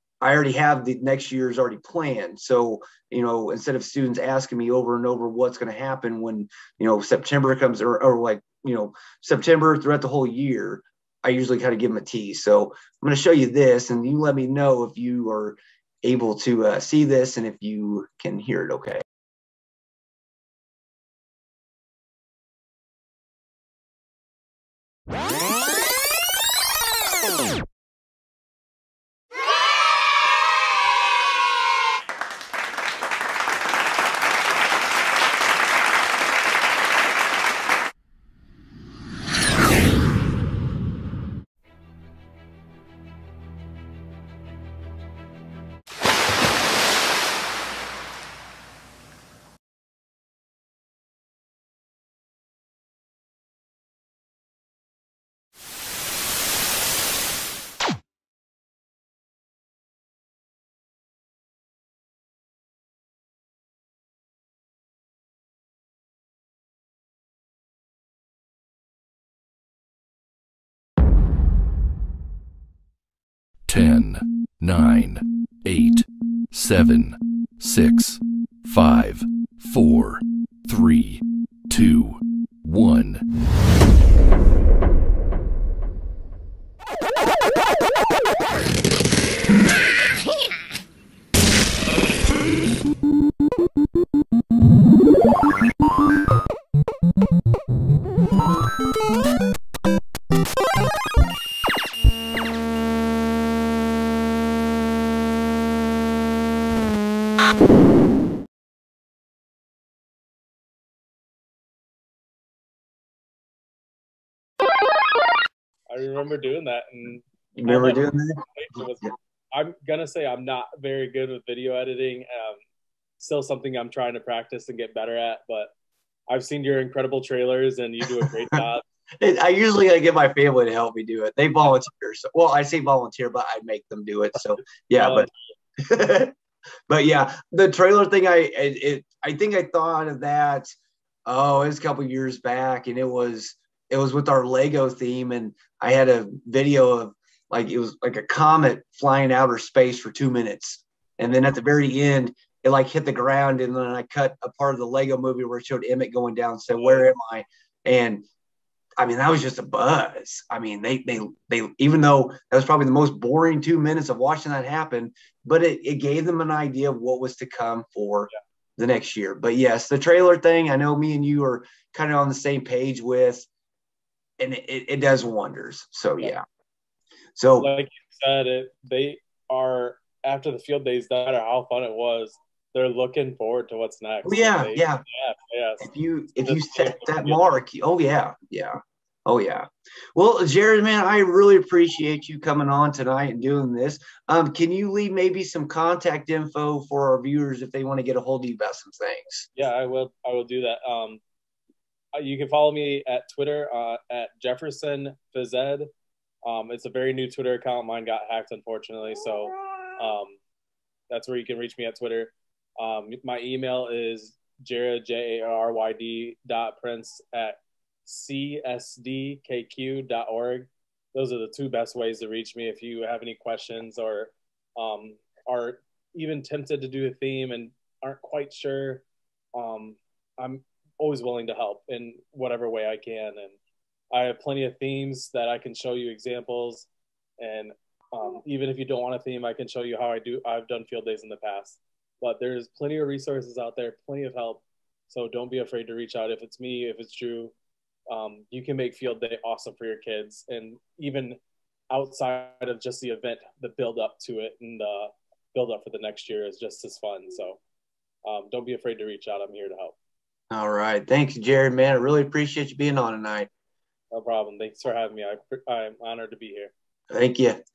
I already have the next year's already planned. So, you know, instead of students asking me over and over what's going to happen when, you know, September comes or, or like, you know, September throughout the whole year, I usually kind of give them a tease. So I'm going to show you this and you let me know if you are able to uh, see this and if you can hear it okay. 10, 9, 8, 7, 6, 5, 4, 3, 2, 1. Remember doing that, and You remember doing that? was, I'm gonna say I'm not very good with video editing. Um, still something I'm trying to practice and get better at, but I've seen your incredible trailers, and you do a great job. I usually I get my family to help me do it. They volunteer. So, well, I say volunteer, but I make them do it. So yeah, but but yeah, the trailer thing. I it, it I think I thought of that. Oh, it was a couple years back, and it was it was with our Lego theme, and I had a video of like it was like a comet flying outer space for two minutes, and then at the very end, it like hit the ground, and then I cut a part of the Lego movie where it showed Emmett going down. So where am I? And I mean, that was just a buzz. I mean, they they they even though that was probably the most boring two minutes of watching that happen, but it, it gave them an idea of what was to come for yeah. the next year. But yes, the trailer thing, I know me and you are kind of on the same page with, and it, it does wonders. So yeah. yeah. So like you said, it they are after the field days, no matter how fun it was, they're looking forward to what's next. Oh, yeah, they, yeah, yeah, yeah. If you if you set that mark, oh yeah, yeah, oh yeah. Well, Jaryd, man, I really appreciate you coming on tonight and doing this. Um, can you leave maybe some contact info for our viewers if they want to get a hold of you about some things? Yeah, I will. I will do that. Um, you can follow me at Twitter uh, at Jefferson Fazed. Um, it's a very new Twitter account. Mine got hacked, unfortunately. So um, that's where you can reach me at Twitter. Um, my email is jaryd, J A R Y D dot prince at csdkq.org. Those are the two best ways to reach me if you have any questions or um, are even tempted to do a theme and aren't quite sure. Um, I'm always willing to help in whatever way I can. And I have plenty of themes that I can show you examples. And um, even if you don't want a theme, I can show you how I do. I've done field days in the past. But there's plenty of resources out there, plenty of help. So don't be afraid to reach out. If it's me, if it's Drew, um, you can make field day awesome for your kids. And even outside of just the event, the build up to it and the build up for the next year is just as fun. So um, don't be afraid to reach out. I'm here to help. All right. Thanks, Jaryd, man. I really appreciate you being on tonight. No problem. Thanks for having me. I, I'm honored to be here. Thank you.